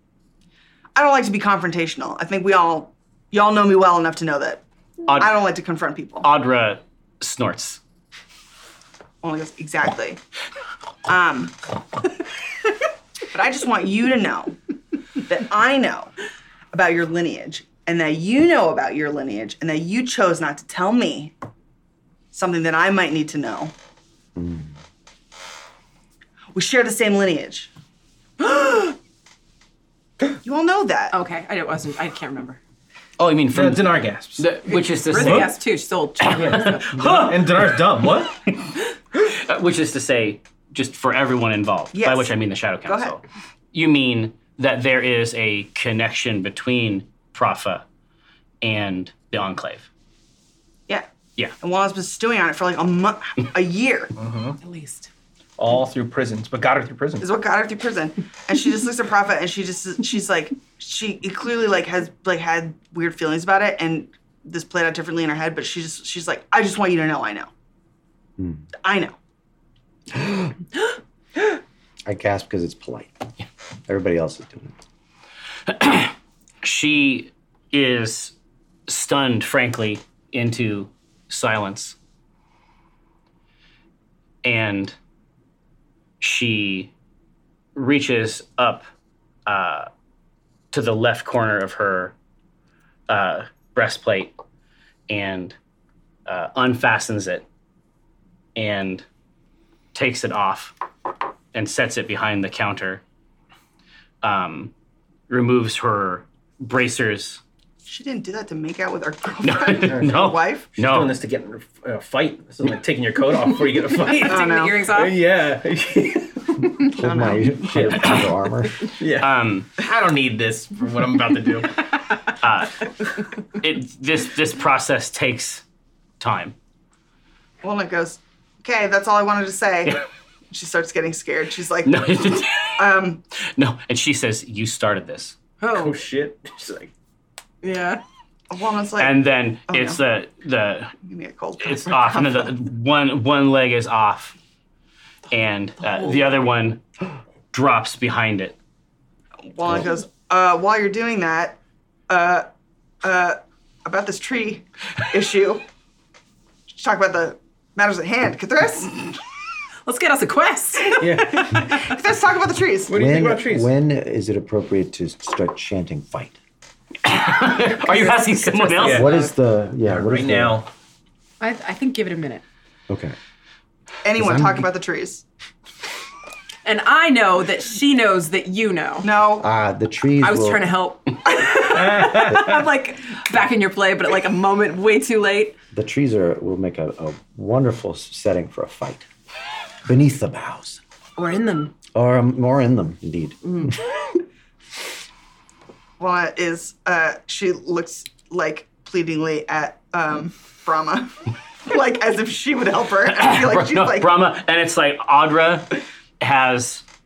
I don't like to be confrontational. I think we all, y'all know me well enough to know that Aud- I don't like to confront people. Audra snorts. Only goes, exactly. Um, but I just want you to know that I know about your lineage and that you know about your lineage and that you chose not to tell me something that I might need to know. We share the same lineage. you all know that. Okay, I wasn't. I can't remember. Oh, you mean from That's in our gasps. the- which is to Ruth say, yes too. She's old. She can't remember stuff. Huh, and Dinar's dumb. What? uh, which is to say, just for everyone involved. By Yes. which I mean the Shadow ahead. Council. You mean that there is a connection between Profa and the Enclave? Yeah. Yeah. And Wallace was stewing on it for like a month, a year. At least. All through prisons, but got her through prison. is what got her through prison. And she just looks at Prophet and she just she's like she clearly like has like had weird feelings about it and this played out differently in her head, but she just she's like, I just want you to know I know. Hmm. I know. I gasp because it's polite. Everybody else is doing it. She is stunned, frankly, into silence. And she reaches up uh, to the left corner of her uh, breastplate and uh, unfastens it and takes it off and sets it behind the counter. Um, removes her bracers. She didn't do that to make out with her No, girlfriend, no, her wife. She's doing no. this to get in a uh, fight. This is like taking your coat off before you get in a Oh, fight. Taking no. the earrings off. yeah. Hold Oh my shit of under armor. Um, I don't need this for what I'm about to do. it, this this process takes time. Walnut goes, Okay, that's all I wanted to say. She starts getting scared. She's like, No, um, no. And she says, "You started this," Oh Oh, shit. She's like, yeah. Walnut's like, and then no. it's the the give me a cold. it's off, and then the, one one leg is off, and uh, the other one drops behind it. Walnut goes, uh, while you're doing that, uh, uh, about this tree issue, let's talk about the matters at hand. Cthulhu, Let's get us a quest. yeah. let's talk about the trees. What do you When, think about trees? when is it appropriate to start chanting fight? Are you asking someone else? Yeah. What is the yeah? What is right the- now. I, I think give it a minute. Okay. Anyone I'm- talk about the trees? And I know that she knows that you know. No. Ah, the trees. I was will, trying to help. I'm like back in your play, but at like a moment way too late. The trees are will make a, a wonderful s- setting for a fight. Beneath the boughs, We're in them. or um, more in them, indeed. Mm. Walnut is, uh, she looks like pleadingly at um, Brahma, like as if she would help her. And I feel like she's no, like, Brahma, and it's like Audra has